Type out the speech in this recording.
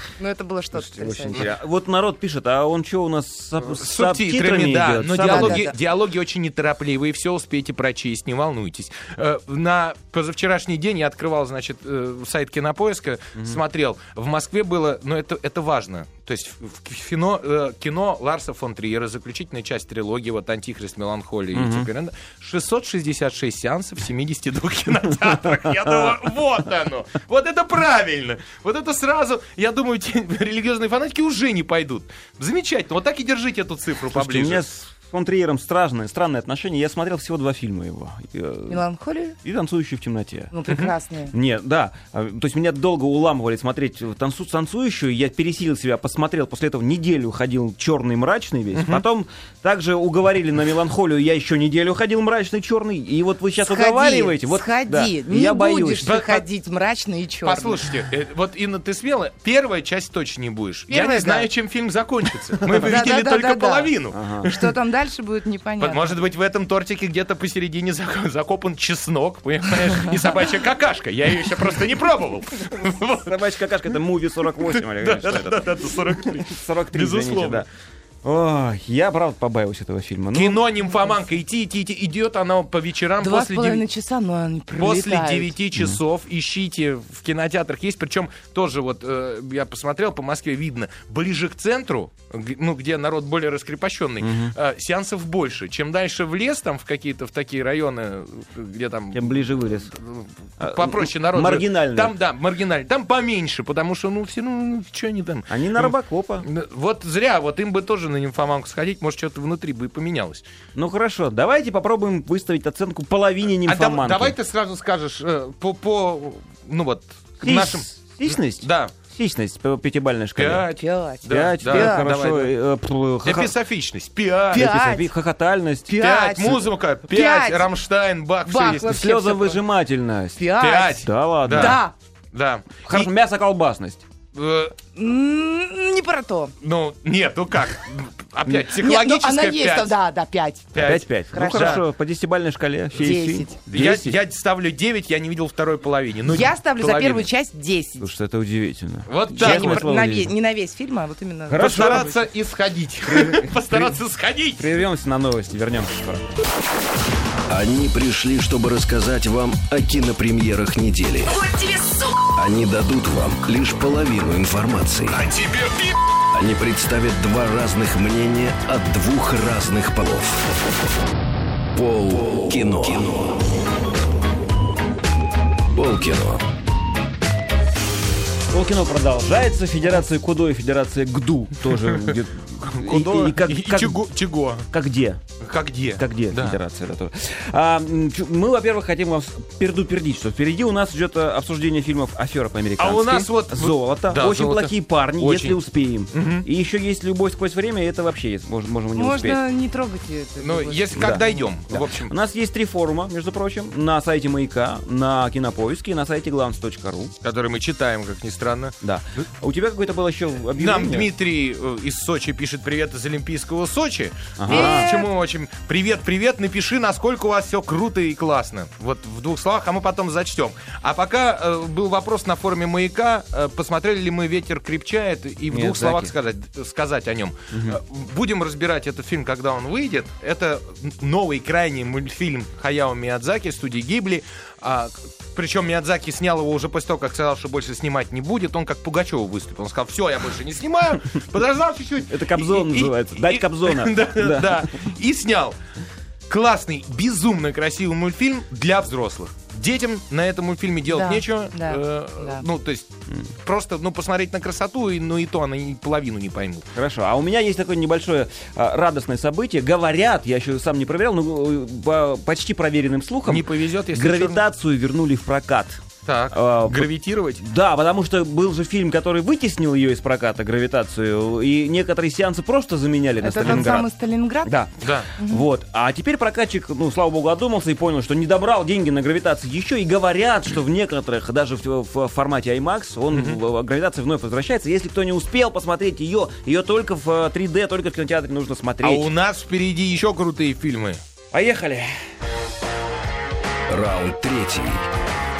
Ну, это было что-то Очень потрясающее. интересно. Вот народ пишет, а он что у нас с, суб- с субтитрами да, идет? но Сам- диалоги, Да, да, да. диалоги очень неторопливые, все успеете прочесть, не волнуйтесь. Э, На позавчерашний день я открывал, значит, э, сайт Кинопоиска, смотрел. В Москве было, но это, это важно. То есть в в кино, э, кино Ларса фон Триера, заключительная часть трилогии, вот «Антихрист», «Меланхолия» и теперь она, 666 сеансов в 72 кинотеатрах. Я думаю, вот оно, вот это правильно. Вот это сразу, я думаю, те религиозные фанатики уже не пойдут. Замечательно, вот так и держите эту цифру Слушайте, у поближе. меня с фон Триером страшные, странные отношения. Я смотрел всего два фильма его. И, э, Меланхолия? и «Танцующий в темноте». Ну, прекрасные. Нет, да. А, То есть меня долго уламывали смотреть э, танцу, танцующую. Я пересилил себя, посмотрел. После этого неделю ходил черный, мрачный весь. Потом также уговорили на меланхолию. Я еще неделю ходил мрачный, черный. И вот вы сейчас Сходи, уговариваете. Вот, сходи, да. не я будешь боюсь. ты Да, ходить мрачно и черный. Послушайте, э, вот Инна, ты смелая, первая часть точно не будешь. я не Первая, да. знаю, чем фильм закончится. Мы видели Да-да-да-да-да. только половину. Что там дальше будет, Вот, непонятно. Может быть, в этом тортике где-то посередине зак- закопан чеснок, понимаешь, и собачья какашка. Я ее еще просто не пробовал. Вот. Собачья какашка, это муви 48. или что это? Да-да-да, 43. 43, Безусловно. извините, да. Ой, я, правда, побаиваюсь этого фильма. Ну, Кино «Нимфоманка», идти, идти, идти. Идет она по вечерам Два с после девяти. половиной часа, но они пролетают. После 9 часов ищите в кинотеатрах. Есть, причем тоже вот э, я посмотрел, по Москве видно, ближе к центру, г- ну, где народ более раскрепощенный, э, сеансов больше. Чем дальше в лес, там, в какие-то, в такие районы, э, где там я ближе вылез. э, попроще народ. живет, маргинальные. Там, да, маргинальный. Там поменьше, потому что, ну, все, ну, что они там. Они на Робокопа. Н- Вот зря, вот им бы тоже на нимфоманку сходить, может, что-то внутри бы и поменялось. Ну хорошо, давайте попробуем выставить оценку половине А дав- нимфоманки. давай ты сразу скажешь э, по, по, ну вот, к Сис- нашим... Сисность? Да. Сисность по пятибалльной шкале. Пять. Пять. Да, Пять, да, пять, да, хорошо. давай, э, пф, ха- ха- Эписофичность. Пять. Пять. эписофи- Хохотальность. Пять. Пять. Музыка. Пять. Пять. Рамштайн, Бах. всё Бах, есть. вообще всё Слезовыжимательность. Пять. Пять. Да ладно. Да. Да. Да. Хорошо, мясо-колбасность. э, М, Не про то. ну, нет, ну как? Опять Нет, ну, психологическая она есть, там, пять. да, да, пять. Пять. 5-5. Ну Хорошо. хорошо, по десятибалльной шкале. фи- фи. Десять. Я, 10. я ставлю 9, я не видел второй половине. Ну, Я ставлю за половину. первую часть 10. Слушай, это удивительно. Вот Я так не, Честное вот. про- слово, на ве- Лиза. не на весь фильм, а вот именно. Хорошо. Постараться и сходить. Постараться сходить. Прервемся на новости, вернемся скоро. Они пришли, чтобы рассказать вам о кинопремьерах недели. Они дадут вам лишь половину информации. Они представят два разных мнения от двух разных полов. Пол кино. Пол кино. Полкино продолжается. Федерация Кудо и Федерация ГДУ тоже. где- И- Кудо и как- и как- чего- чего? Как где? Как где? Как где Да. федерация? да, тоже. А, м, чу- мы, во-первых, хотим вам пердупердить, что впереди у нас идет э, обсуждение фильмов «Афера» по-американски. А у нас вот- «Золото», Да, «Очень «Золото». плохие парни», Очень. если успеем. Мгм. И еще есть «Любовь сквозь время», и это вообще есть, мож- можем не успеть. Можно не трогать это. Ну, вот. если как Да. дойдем, Да. в общем. У нас есть три форума, между прочим, на сайте «Маяка», на «Кинопоиске» и на сайте «Гланс.ру». Который мы читаем, как ни странно. Да. А у тебя какое-то было еще объявление? Нам Дмитрий э, из Сочи пишет привет из Олимпийского Сочи. Привет. А, Чему очень привет, привет, напиши, насколько у вас все круто и классно. Вот в двух словах, а мы потом зачтем. А пока э, был вопрос на форуме маяка, э, посмотрели ли мы ветер крепчает и в Нет, двух словах Заки. сказать, сказать о нем. Э, Будем разбирать этот фильм, когда он выйдет. Это н- новый крайний мультфильм Хаяо Миядзаки студии Гибли. А, к- причем Миядзаки снял его уже после того, как сказал, что больше снимать не будет. Он как Пугачева выступил. Он сказал, все, я больше не снимаю. Подождал чуть-чуть. Это Кобзон И- и- называется. и- Дать Кобзона. Да, Да. да. И снял классный, безумно красивый мультфильм для взрослых. Детям на этом мультфильме делать Да, нечего. да, Э, да. Ну, то есть, просто ну, посмотреть на красоту, и, ну и то она и половину не поймут. Хорошо. А у меня есть такое небольшое а, радостное событие. Говорят, я еще сам не проверял, но э, по почти проверенным слухом, Не повезет, если гравитацию вернули в прокат. чёрный- Так, А, гравитировать. Да, потому что был же фильм, который вытеснил ее из проката, гравитацию, и некоторые сеансы просто заменяли на Это тот Сталинград. самый Сталинград? Да. Да. Вот. А теперь прокатчик, ну, слава богу, одумался и понял, что не добрал деньги на гравитацию еще. И говорят, что в некоторых, даже в, в формате IMAX, он в- в- гравитация вновь возвращается. Если кто не успел посмотреть ее, ее только в э, 3D, только в кинотеатре нужно А смотреть. у нас впереди еще крутые фильмы. Поехали. Раунд третий.